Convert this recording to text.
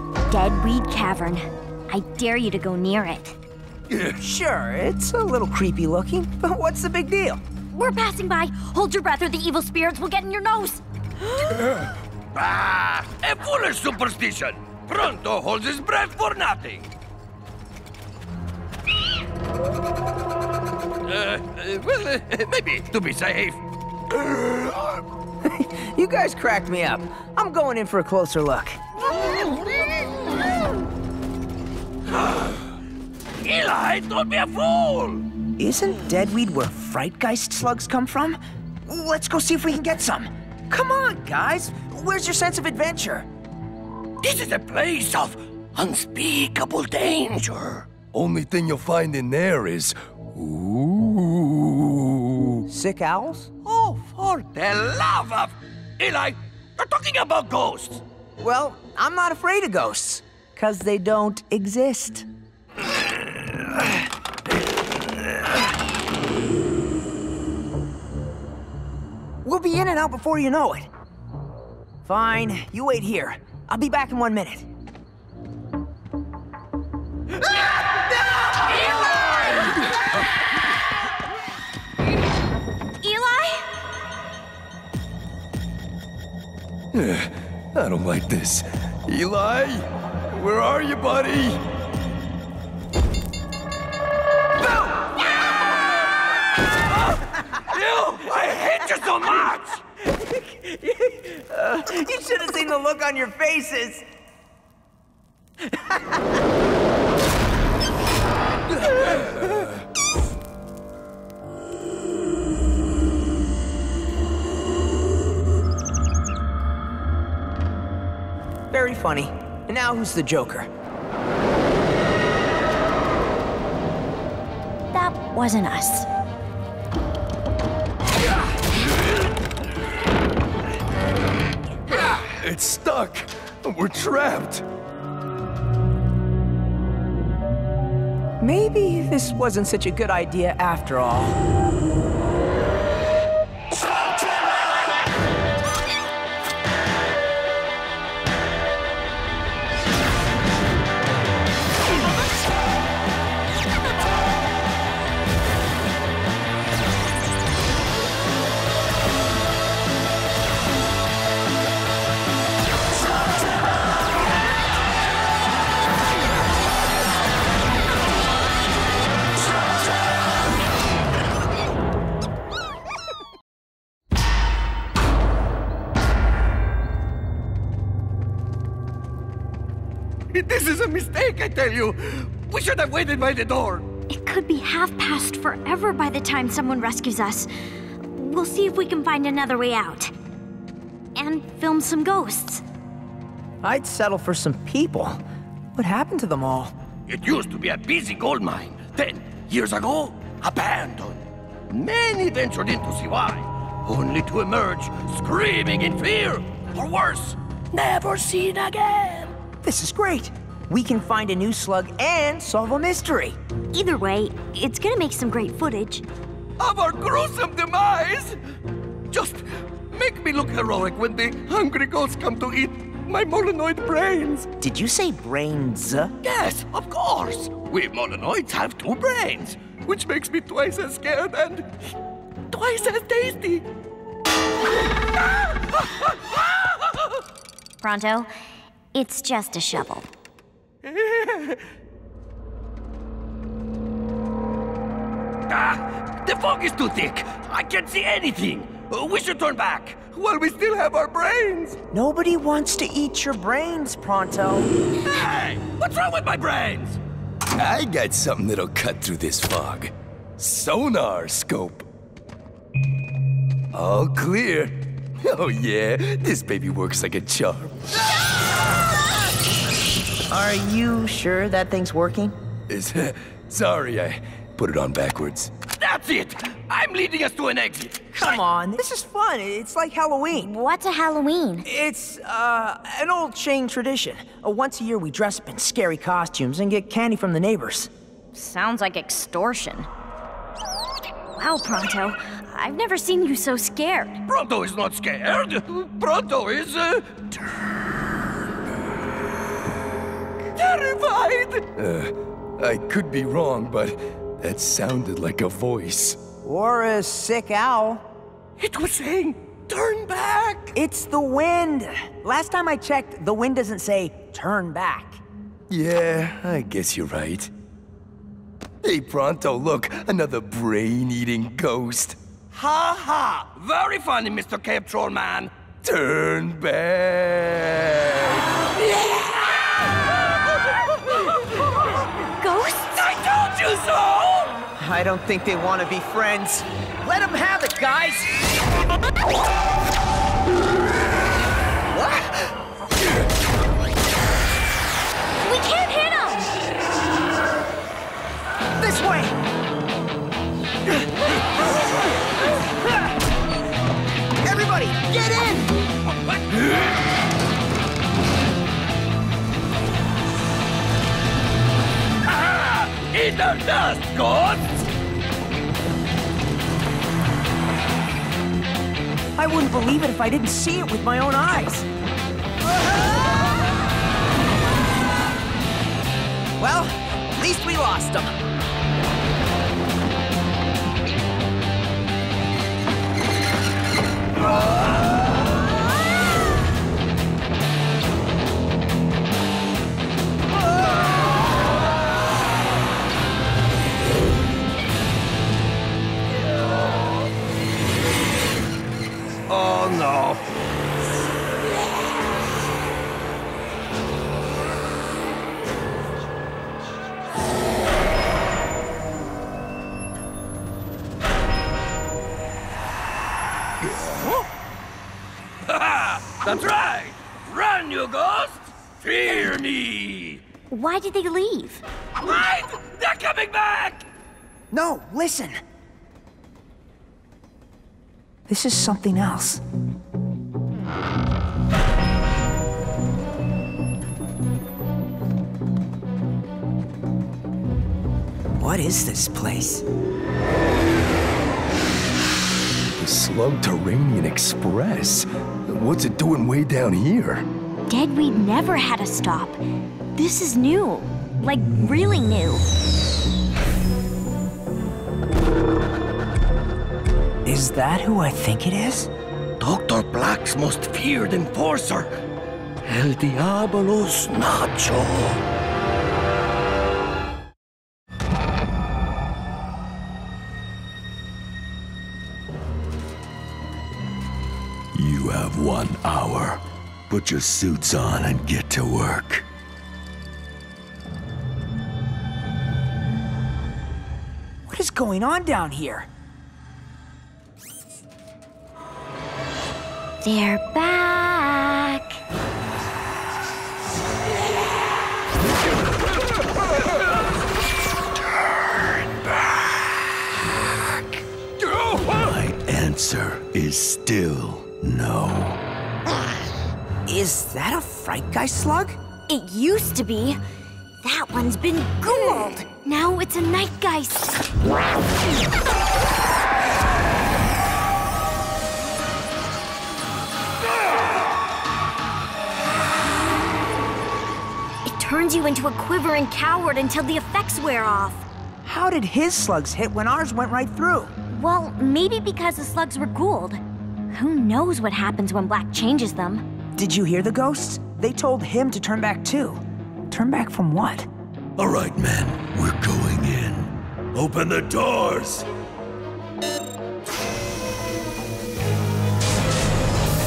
Dead Weed Cavern. I dare you to go near it. Sure, it's a little creepy looking, but what's the big deal? We're passing by. Hold your breath or the evil spirits will get in your nose. Ah, a foolish superstition. Pronto holds his breath for nothing. Uh, uh, well, uh, maybe to be safe. You guys cracked me up. I'm going in for a closer look. Eli, don't be a fool! Isn't Deadweed where Frightgeist slugs come from? Let's go see if we can get some. Come on, guys. Where's your sense of adventure? This is a place of unspeakable danger. Only thing you'll find in there is. Ooh. Sick owls? Oh, for the love of... Eli, you're talking about ghosts. Well, I'm not afraid of ghosts, because they don't exist. We'll be in and out before you know it. Fine, you wait here. I'll be back in one minute. Ah! I don't like this. Eli? Where are you, buddy? You, I hate you so much! You should have seen the look on your faces. Very funny. And now who's the Joker? That wasn't us. It's stuck. We're trapped. Maybe this wasn't such a good idea after all. Mistake, I tell you. We should have waited by the door. It could be half past forever by the time someone rescues us. We'll see if we can find another way out. And film some ghosts. I'd settle for some people. What happened to them all? It used to be a busy gold mine. Then, years ago, abandoned. Many ventured in to see why, only to emerge screaming in fear. Or worse, never seen again. This is great. We can find a new slug and solve a mystery. Either way, it's gonna make some great footage. Of our gruesome demise! Just make me look heroic when the hungry ghosts come to eat my Molonoid brains. Did you say brains? Yes, of course. We Molonoids have two brains, which makes me twice as scared and twice as tasty. Pronto, it's just a shovel. Ah, the fog is too thick. I can't see anything. We should turn back while we still have our brains. Nobody wants to eat your brains, Pronto. Hey, what's wrong with my brains? I got something that'll cut through this fog. Sonar scope. All clear. Oh yeah, this baby works like a charm. Are you sure that thing's working? Is sorry, I put it on backwards. That's it. I'm leading us to an exit. Come on, this is fun. It's like Halloween. What's a Halloween? It's, uh, an old Shane tradition. Uh, once a year, we dress up in scary costumes and get candy from the neighbors. Sounds like extortion. Wow, Pronto, I've never seen you so scared. Pronto is not scared. Pronto is uh, terrified! Uh, I could be wrong, but that sounded like a voice. Or a sick owl. It was saying, turn back! It's the wind. Last time I checked, the wind doesn't say turn back. Yeah, I guess you're right. Hey, Pronto, look, another brain-eating ghost. Ha ha! Very funny, Mr. Cave Troll Man. Turn back! Ghosts? I don't think they want to be friends. Let them have it, guys! We can't hit them! This way! Everybody, get in! Ah! In the dust, ghosts! I wouldn't believe it if I didn't see it with my own eyes. Well, at least we lost them. Oh That's right! Run, you ghost! Fear me! Why did they leave? Wait! They're coming back! No, listen. This is something else. What is this place? The Slugterranean Express? What's it doing way down here? Deadweed never had a stop. This is new. Like, really new. Is that who I think it is? Dr. Blakk's most feared enforcer, El Diabolos Nacho. One hour. Put your suits on and get to work. What is going on down here? They're back. Turn back. My answer is still no. Is that a Frightgeist slug? It used to be. That one's been ghouled. Now it's a night nightgeist. It turns you into a quivering coward until the effects wear off. How did his slugs hit when ours went right through? Well, maybe because the slugs were ghouled. Who knows what happens when Blakk changes them? Did you hear the ghosts? They told him to turn back too. Turn back from what? All right, men, we're going in. Open the doors!